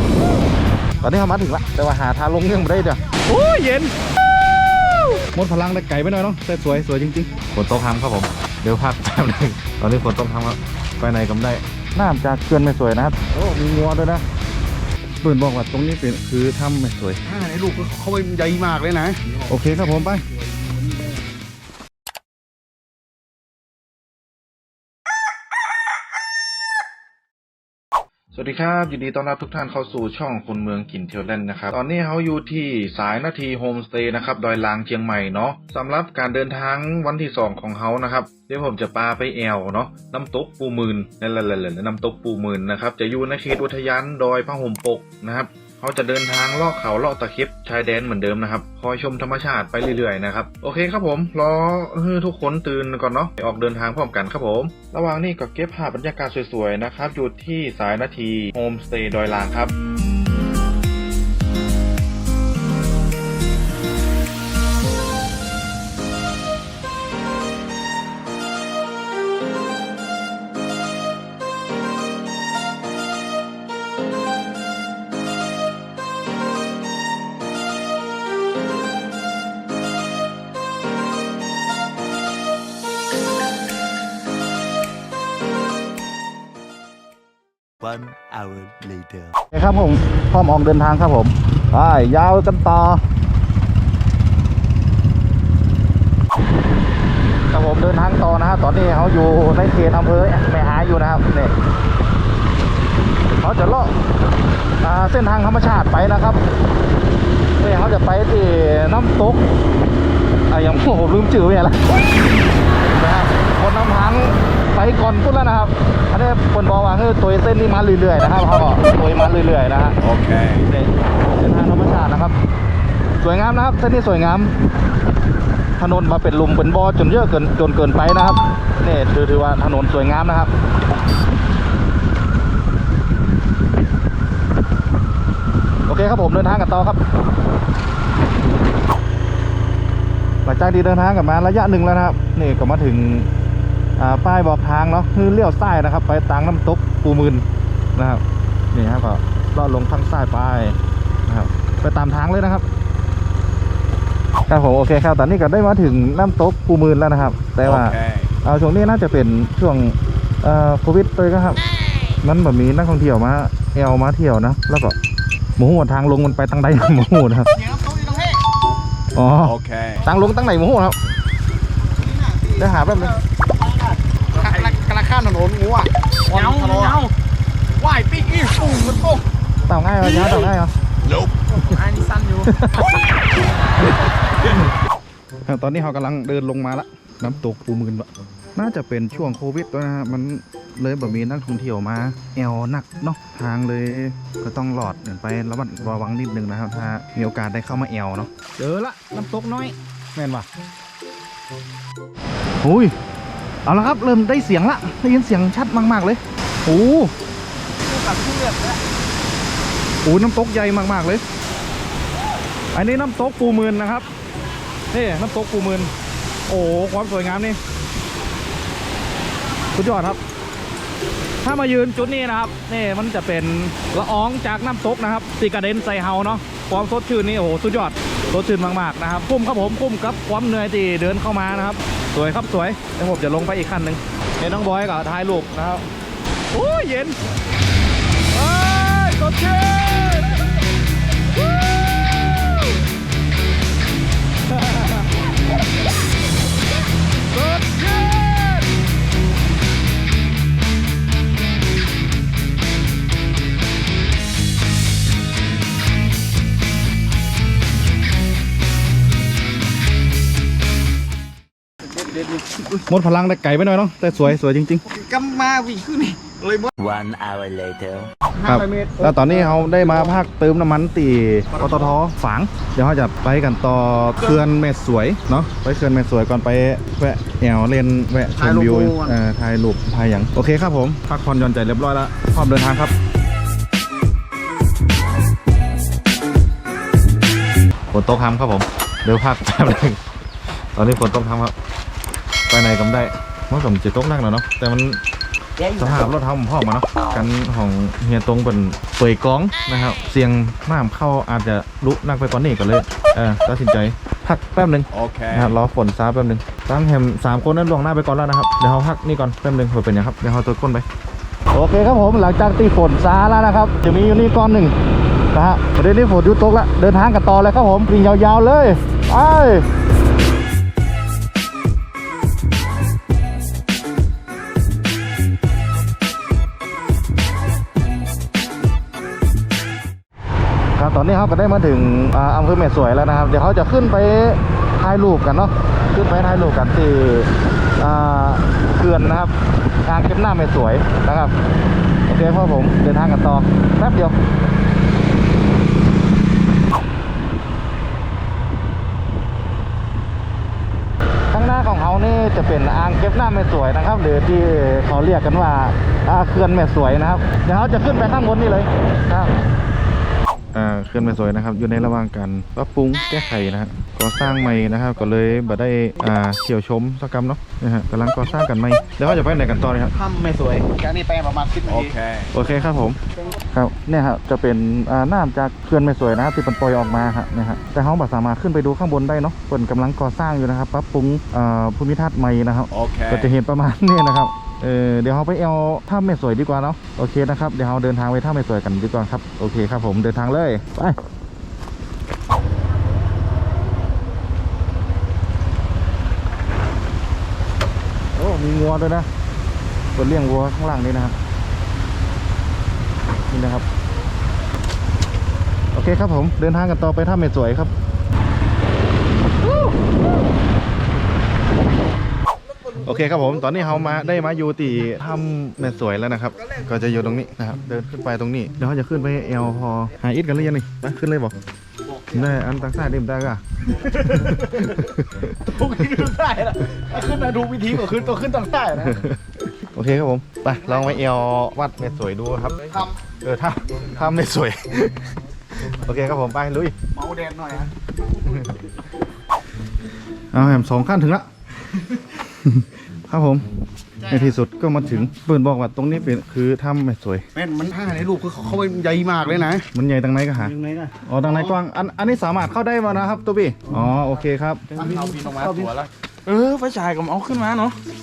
ตอนนี้เขามาถึงละแต่ว่าหาทางลงยังไม่ได้เดี๋ยวโอ้ยเย็นหมดพลังแต่ไก่ไปหน่อยเนาะแต่สวยสวยจริงๆฝนตกทำครับผม เดี๋ยวพักแป๊บนึงตอนนี้ฝนตกทำครับไปไหนก็ไม่ได้น้ำจากเขื่อนไม่สวยนะครับโอ้มีงัวด้วยนะปืนบอกว่าตรงนี้เป็นคือถ้ำไม่สวยอ่าไอ้ลูกเขาไปใหญ่มากเลยนะ โอเคครับผมไป สวัสดีครับยินดีต้อนรับทุกท่านเข้าสู่ช่องคนเมืองกินเที่ยวเล่นนะครับ ตอนนี้เขาอยู่ที่สายนาทีโฮมสเตย์นะครับดอยลางเชียงใหม่เนาะสำหรับการเดินทางวันที่ 2 ของเขานะครับเดี๋ยวผมจะปาไปแอวเนาะน้ำตกปูมืนนั่นแหละๆๆน้ำตกปูมืนนะครับจะอยู่ในเขตอุทยานดอยพระห่มปกนะครับ เขาจะเดินทางลอกเขาลอกตะเข็บชายแดนเหมือนเดิมนะครับ คอยชมธรรมชาติไปเรื่อยๆนะครับ โอเคครับผมรอให้ทุกคนตื่นก่อนเนาะไปออกเดินทางพร้อมกันครับผม ระหว่างนี้ก็เก็บภาพบรรยากาศสวยๆนะครับอยู่ที่สายนาทีโฮมสเตย์ดอยลางครับ One hour later. ครับผมพร้อมออกเดินทางครับผมไปยาวกันต่อครับผมเดินทางต่อนะครับตอนนี้เขาอยู่ในเขตอำเภอแม่หายอยู่นะครับเนี่ยเขาจะเลาะเส้นทางธรรมชาติไปนะครับเนี่ยเขาจะไปที่น้ำตกอ่ายังโอ้โหลืมจื่อไปแล้วนะครับคนนำทาง ก่อนพุ่นแล้วนะครับ อันนี้คนบอกว่าคือตัวเส้นนี้มาเรื่อยๆนะครับเขาบอกตัวมาเรื่อยๆนะฮะ Okay. นี่เส้นทางธรรมชาตินะครับ สวยงามนะครับเส้นนี้สวยงามถนนมาเป็นหลุมเป็นบ่อจนเยอะเกินจนเกินไปนะครับนี่ถือถือว่าถนนสวยงามนะครับโอเคครับผมเดินทางกันต่อครับ หลังจากที่เดินทางกันมาระยะหนึ่งแล้วนะครับ นี่ก็มาถึงอ่า ป้ายบอกทางเนาะคือเลี้ยวซ้ายนะครับ ไปตางน้ำตกปูมืนนะครับนี่ครับก็ลอดลงทางซ้ายไปนะครับ ไปตามทางเลยนะครับครับผมโอเคครับตอนนี้ก็ได้มาถึงน้ำตกปูมืนแล้วนะครับ แต่ว่า Okay. เอาช่วงนี้น่าจะเป็นช่วงเอ่อโควิดเลยก็ครับ มันแบบมีนักท่องเที่ยวมาแอลมาเที่ยวนะแล้วก็หมูหัวทางลงมันไปทางใดหมูหัวนะครับเนี่ยครับตรงนี้ตรงนี้อ๋อ Okay. ทางลงทางไหนหมูหัวครับได้หาแป๊บนึงกระ ข้ามถนนงูอะเงาเงาว่ายปิ๊กอีปุ่งมันโป๊กเต่าง่ายเหรอยาเต่าง่ายเหรออันนี้สั้นอยู่ครับตอนนี้เรากำลังเดินลงมาละน้ำตกปูมืนวะน่าจะเป็นช่วงโควิดด้วยนะฮะมันเลยแบบมีนักท่องเที่ยวมาแอลหนักเนาะทางเลยก็ต้องหลอดกันไประมัดระวังนิดนึงนะครับถ้ามีโอกาสได้เข้ามาแอลเนาะเจอละน้ำตกน้อยแม่นปะโอ้ย เอาละครับเริ่มได้เสียงละได้ยินเสียงชัดมาก ๆ เลยโอ้โหกับเพื่อนแล้วโอ้น้ำตกใหญ่มากๆเลย อันนี้น้ำตกปูมืนนะครับนี่น้ำตกปูมืนโอ้ความสวยงามนี่สุดยอดครับ ถ้ามายืนจุดนี้นะครับนี่มันจะเป็นละอองจากน้ำตกนะครับตีกระเด็นใส่เฮาเนาะความสดชื่นนี่โอ้โหสุดยอดสดชื่นมากๆนะครับคุ้มครับผมคุ้มกับความเหนื่อยที่เดินเข้ามานะครับ สวยครับสวยเดี๋ยวผมจะลงไปอีกขั้นหนึ่งเห็นน้องบอยกับท้ายลูกนะครับโอ้ยเย็นเอ้ยสดชื่น หมดพลังแต่ไก่ไปหน่อยเนาะแต่สวยสวยจริง กำมาวิ่งขึ้นนี่เลยมั้ง One hour later. ๆ ครับเมตรแล้วตอนนี้เขาได้มาภาคเติมน้ำมันตีปตทฝาง เดี๋ยวเขาจะไปกันต่อเขื่อนแม่สวยเนาะไปเขื่อนแม่สวยก่อนไปแวะแอวเลนแวะชมวิวเอ่อถ่ายรูปถ่ายอย่างโอเคครับผมพักผ่อนหย่อนใจเรียบร้อยแล้วพร้อมเดินทางครับ ฝนตกทำครับผม เดี๋ยวพักแป๊บนึงตอนนี้ฝนตกทำครับ ไปไหนก็ไม่ได้เมื่อผมจะตกหนักหน่อยเนาะแต่มันสภาพรถเฮาผมพ่อมาเนาะกันของเฮียตรงเป็นเปื่อยกองนะครับเสียงน้ำเข้าอาจจะลุนักไปกว่อนนี้ก็เลยเออตัดสินใจพักแป๊บหนึ่ง Okay. นะครับรอฝนซาแป๊บหนึ่งตั้งแฮมสามคนนั้นลวงหน้าไปก่อนแล้วนะครับเดี๋ยวเขาพักนี่ก่อนแป๊บหนึ่งเผื่อเป็นยังครับเดี๋ยวเขาตัวก้นไปโอเคครับผมหลังจากตีฝนซาแล้วนะครับ จะมีอยู่นี่ก้อนหนึ่งนะฮะประเด็นนี้ฝนหยุดตกแล้วเดินทางกันต่อเลยครับผมวิ่งยาวๆเลยไป นนี้เขาก็ได้มาถึงอ่าอำเภอแม่สวยแล้วนะครับ เดี๋ยวเขาจะขึ้นไปถ่ายรูปกันเนาะขึ้นไปถ่ายรูปกันที่อ่าเขื่อนนะครับอ่างเก็บหน้ำแม่สวยนะครับโอเคพ่อผมเดินทางกันต่อแป๊บเดียวข้างหน้าของเขานี่จะเป็นอ่างเก็บน้ำแม่สวยนะครับ หรือที่เขาเรียกกันว่าอาเขื่อนแม่สวยนะครับ เดี๋ยวเขาจะขึ้นไปข้างบนนี่เลยครับ เขื่อนแม่สวยนะครับอยู่ในระหว่างการปรับปรุงแก้ไขนะครับก่อสร้างใหม่นะครับก็เลยบ่ได้อ่าเที่ยวชมสักกรรมเนาะนะฮะกำลังก่อสร้างกันใหม่เดี๋ยวเขาจะไปไหนกันต่อนะครับถ้ำไม่สวยจากนี้ไปประมาณสิบนาที Okay. โอเคครับผมครับเนี่ยครับจะเป็นอ่าน้ำจากเขื่อนแม่สวยนะครับที่เป็นปล่อยออกมาครับนะฮะแต่เขาบ่สามารถขึ้นไปดูข้างบนได้เนาะเปินกำลังก่อสร้างอยู่นะครับปรับปรุงอ่าภูมิทัศน์ใหม่นะครับก็จะ Okay. เห็นประมาณนี้นะครับ เออเดี๋ยวเราไปเอาถ้ำแม่สวยดีกว่าเนาะโอเคนะครับเดี๋ยวเราเดินทางไปถ้ำแม่สวยกันดีกว่าครับโอเคครับผมเดินทางเลยไปโอ้มีงัวด้วยนะตัวเลี้ยงวัวข้างล่างนี้นะครับนี่นะครับ โอเคครับผมเดินทางกันต่อไปถ้ำแม่สวยครับ โอ เคครับผม ตอนนี้เรามาได้มาอยู่ตีถ้ำแม่สวยแล้วนะครับ ก็จะอยู่ตรงนี้นะครับ เดินขึ้นไปตรงนี้ เดี๋ยวเราจะขึ้นไปเอลพอหาอิดกันหรือยังนี่ไปขึ้นเลยบอกได้อันตักซ่ายเดิมได้ก่ะทุกที่ขึ้นได้ละขึ้นมาดูวิธีก็ขึ้นตัวขึ้นต้องได้นะโอเคครับผม ไปลองไปเอลวัดแม่สวยดูครับทเออถ้ำถ้ำแม่สวย โอเคครับผมไปลุยำเมาแดดหน่อยฮะเอาแหมสองขั้นถึงละ ครับผมในที่สุดก็มาถึงเปิ่นบอกว่าตรงนี้เป็นคือถ้ำแม่สวยแม่นมันท่าในรูปคือเขาเขาใหญ่มากเลยนะ มันใหญ่ตังไหนก็หายังไงกันอ๋อตังไหนกว้างอันอันนี้สามารถเข้าได้มานะครับตัวพี่อ๋อโอเคครับเอาบินออกมาตัวแล้วเออไฟฉายก็เอาขึ้นมาเนาะ